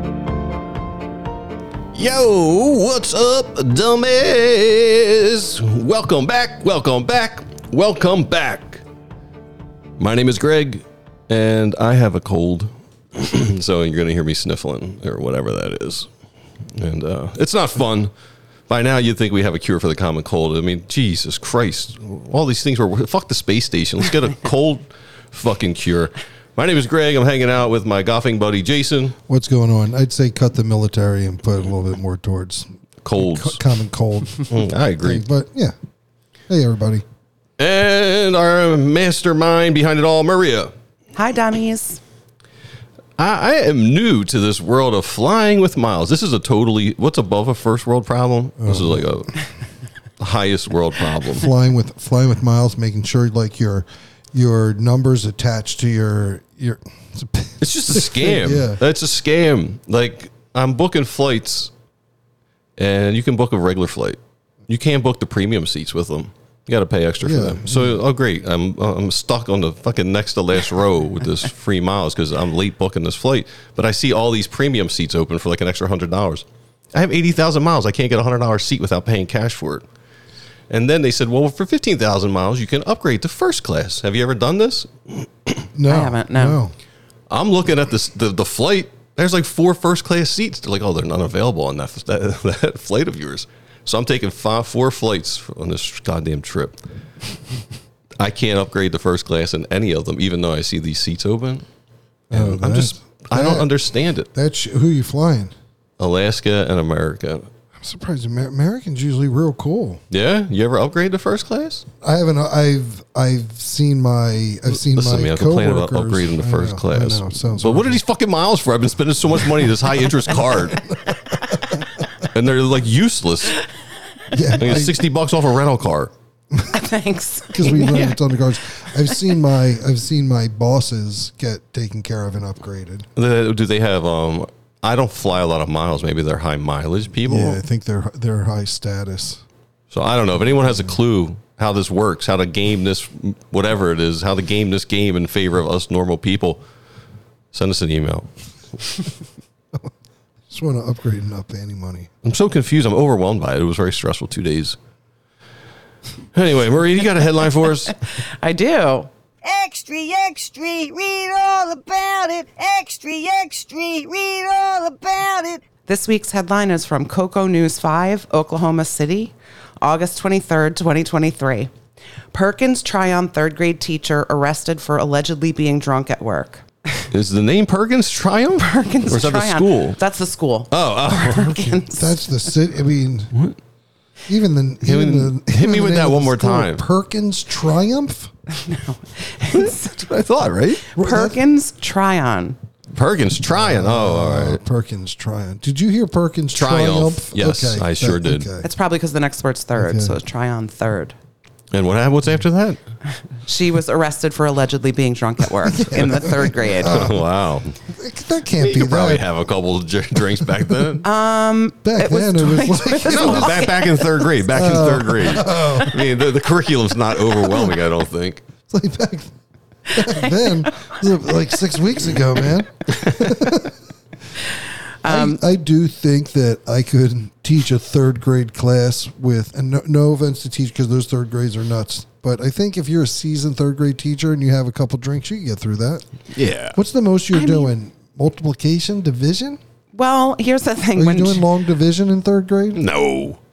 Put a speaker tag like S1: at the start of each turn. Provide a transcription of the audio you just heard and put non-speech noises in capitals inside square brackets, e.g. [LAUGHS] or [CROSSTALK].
S1: Yo, what's up, dummies? Welcome back, welcome back, welcome back. My name is Greg, and I have a cold. [CLEARS THROAT] so you're going to hear me sniffling or whatever that is. And uh, it's not fun. By now, you'd think we have a cure for the common cold. I mean, Jesus Christ. All these things were. Fuck the space station. Let's get [LAUGHS] a cold fucking cure. My name is Greg. I'm hanging out with my golfing buddy, Jason.
S2: What's going on? I'd say cut the military and put a little bit more towards
S1: Colds. [LAUGHS]
S2: common cold. thing,
S1: I agree.
S2: but yeah. Hey, everybody.
S1: And our mastermind behind it all, Maria.
S3: Hi, dummies.
S1: I, I am new to this world of flying with miles. This is a totally what's above a first world problem. This is like a highest world problem.
S2: Flying with flying with miles, making sure like your your numbers attached to your your [LAUGHS]
S1: It's just a scam.
S2: Yeah.
S1: That's a scam. Like I'm booking flights, and you can book a regular flight. You can't book the premium seats with them. You got to pay extra for
S2: Yeah,
S1: them. So, oh great, I'm I'm stuck on the fucking next to last row with
S2: [LAUGHS]
S1: this free miles because I'm late booking this flight. But I see all these premium seats open for like an extra hundred dollars. I have eighty thousand miles. I can't get a hundred dollar seat without paying cash for it. And then they said, well, for fifteen thousand miles, you can upgrade to first class. Have you ever done this?
S2: No.
S3: I haven't, no.
S1: I'm looking at this the, the flight. There's like four first class seats. They're like, oh, they're not available on that that, that flight of yours. So I'm taking five four flights on this goddamn trip. I can't upgrade to first class in any of them, even though I see these seats open.
S2: Oh,
S1: I'm just I don't
S2: that-
S1: understand it.
S2: That's who you flying.
S1: Alaska and America.
S2: I'm surprised Amer- Americans usually real cool.
S1: Yeah, you ever upgrade to first class?
S2: I haven't. I've I've seen my I've seen
S1: Listen
S2: my
S1: to me, I'm complaining
S2: coworkers
S1: about upgrading to
S2: I
S1: first
S2: know,
S1: class.
S2: I know, it sounds
S1: but what are
S2: horrible.
S1: these fucking miles for? I've been spending so much money on this high interest
S2: [LAUGHS]
S1: card, and they're like useless.
S2: yeah,
S1: I mean,
S2: I-
S1: it's 60 bucks off a rental car.
S3: [LAUGHS] Thanks.
S2: because
S3: [LAUGHS]
S2: we run it on the guards. I've seen my I've seen my bosses get taken care of and upgraded.
S1: Uh, Do they have, um, I don't fly a lot of miles. Maybe they're high mileage people.
S2: Yeah, I think they're they're high status.
S1: So I don't know. If anyone has a clue how this works, how to game this, whatever it is, how to game this game in favor of us normal people, send us an email.
S2: Just want to upgrade and up any money.
S1: I'm so confused. I'm overwhelmed by it. It was very stressful two days. Anyway, Marie, you got a headline for us? [LAUGHS]
S3: I do.
S4: Extra, extra, read all about it. Extra, extra, read all about it.
S3: This week's headline is from Coco News 5, Oklahoma City, August 23rd, 2023. Perkins Tryon third grade teacher arrested for allegedly being drunk at work.
S1: Is the name Perkins Triumph?
S3: Perkins
S1: Or is that the
S3: Tryon-
S1: school?
S3: That's the school.
S1: Oh, oh.
S3: Perkins.
S2: That's the city. I mean, even the even the
S1: hit
S2: even
S1: me
S2: the
S1: with
S2: name
S1: that
S2: of
S1: one
S2: the
S1: more
S2: school,
S1: time.
S2: Perkins Triumph.
S1: That's what I thought, right?
S3: Perkins Tryon.
S1: Perkins Tryon. Oh, all right.
S2: Uh, Perkins Triumph. Did you hear Perkins
S1: Triumph.
S2: Triumph?
S1: Yes, I sure did.
S3: It's probably because the next word's third,
S2: Okay.
S3: so it's Tryon third.
S1: And what happened? What's after that?
S3: She was arrested for allegedly being drunk
S1: [LAUGHS]
S3: at work in the third grade.
S1: Oh. wow.
S2: That can't
S1: You
S2: be
S1: could probably
S2: that.
S1: have a couple of dr- drinks back then.
S2: Back
S3: It was
S2: then, it was
S1: [LAUGHS]
S2: like
S3: [LAUGHS]
S1: no, back, back in third grade. Back in third grade. I mean, the, the curriculum's not overwhelming, I don't think.
S2: It's like back,
S3: [LAUGHS]
S2: back then, like six weeks ago, man.
S3: Um,
S2: I, I do think that I could teach a third grade class with, and no, no offense to teach because those third grades are nuts. But I think if you're a seasoned third grade teacher and you have a couple drinks, you can get through that.
S1: Yeah.
S2: What's the most you're doing? Multiplication, division?
S3: Well, here's the thing.
S2: Are
S3: when
S2: you doing
S3: she-
S2: long division in third grade?
S1: No.